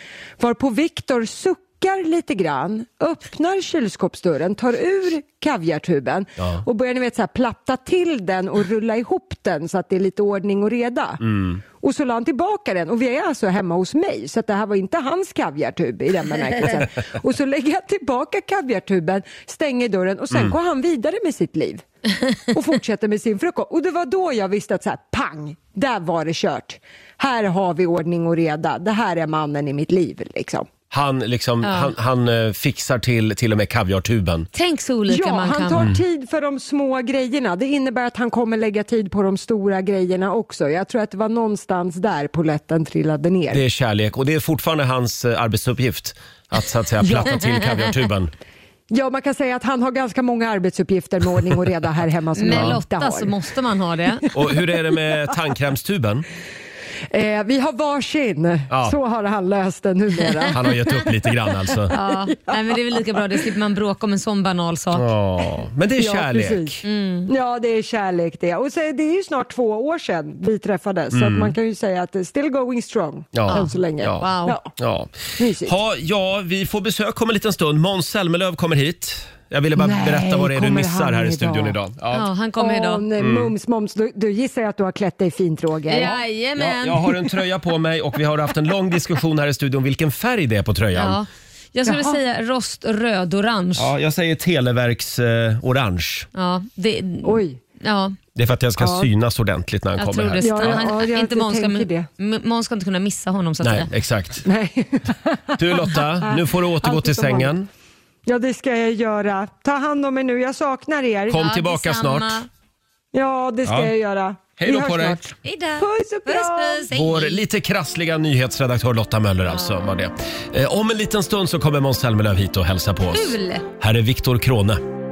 Varpå Viktor suckar lite grann, öppnar kylskåpsdörren, tar ur kaviartuben Ja. och börjar ni vet så här, platta till den och rulla ihop den så att det är lite ordning och reda. Mm. Och så la han tillbaka den och vi är alltså hemma hos mig så att det här var inte hans kaviartub i den bemärkelsen. och så lägger jag tillbaka kaviartuben, stänger dörren och sen Mm. går han vidare med sitt liv och fortsätter med sin frukost. Och det var då jag visste att så här, pang, där var det kört. Här har vi ordning och reda. Det här är mannen i mitt liv liksom. Han, liksom, han, han eh, fixar till till och med kaviartuben. Tänk så olika Ja, man han kan. Mm. tar tid för de små grejerna. Det innebär att han kommer lägga tid på de stora grejerna också. Jag tror att det var någonstans där poletten trillade ner. Det är kärlek och det är fortfarande hans eh, arbetsuppgift att, så att säga, platta till kaviartuben. Ja, man kan säga att han har ganska många arbetsuppgifter med ordning och reda här Mm. hemma som Med jag inte Lotta så har. måste man ha det. Och hur är det med tandkrämstuben? Eh, vi har varsin. Ja. Så har han löst det numera. Han har gett upp lite grann alltså. Ja. Nej, men det är väl lika bra, det slipper man bråka om en sån banal sak. Ja, men det är Ja, kärlek. precis. Mm. ja, det är kärlek det. Och så, det är ju snart två år sedan vi träffades, så att man kan ju säga att det är still going strong Mm. Ja. än så länge. Ja. Wow. Ja. Ja. Mysigt. Ha, ja, vi får besök om en liten stund. Måns Zelmerlöw kommer hit. Jag ville bara Nej, berätta vad det är du kommer missar han här i idag? studion idag. Ja, Ja. han kommer Åh, idag. nej, eh, Mm. Mums, mums, du, du gissar jag att du har klätt dig fint Roger? Jag, Jajamän. jag har en tröja på mig och vi har haft en lång diskussion här i studion vilken färg det är på tröjan. Ja. Ja. Jag skulle Jaha. säga roströd orange. Ja. jag säger Televerks eh, orange. det, Oj. ja, Det är för att jag ska synas ordentligt när han jag kommer tror här. det. Ja, ja, ja, han, jag inte Måns ska, tänker det. M- Måns ska inte kunna missa honom så att Nej, säga. exakt. Nej. Du Lotta, nu får du återgå Alltid till som vanligt. sängen. Ja, det ska jag göra. Ta hand om er nu, jag saknar er. Kom Ja, tillbaka detsamma. snart. Ja, det ska Ja. jag göra. Hej Vi då hörs på dig. snart. Hej då. Puss och kram. puss, hej. Vår lite krassliga nyhetsredaktör Lotta Möller alltså var det. Eh, om en liten stund så kommer Måns Zelmerlöw hit och hälsa på oss. Kul. Här är Viktor Krone.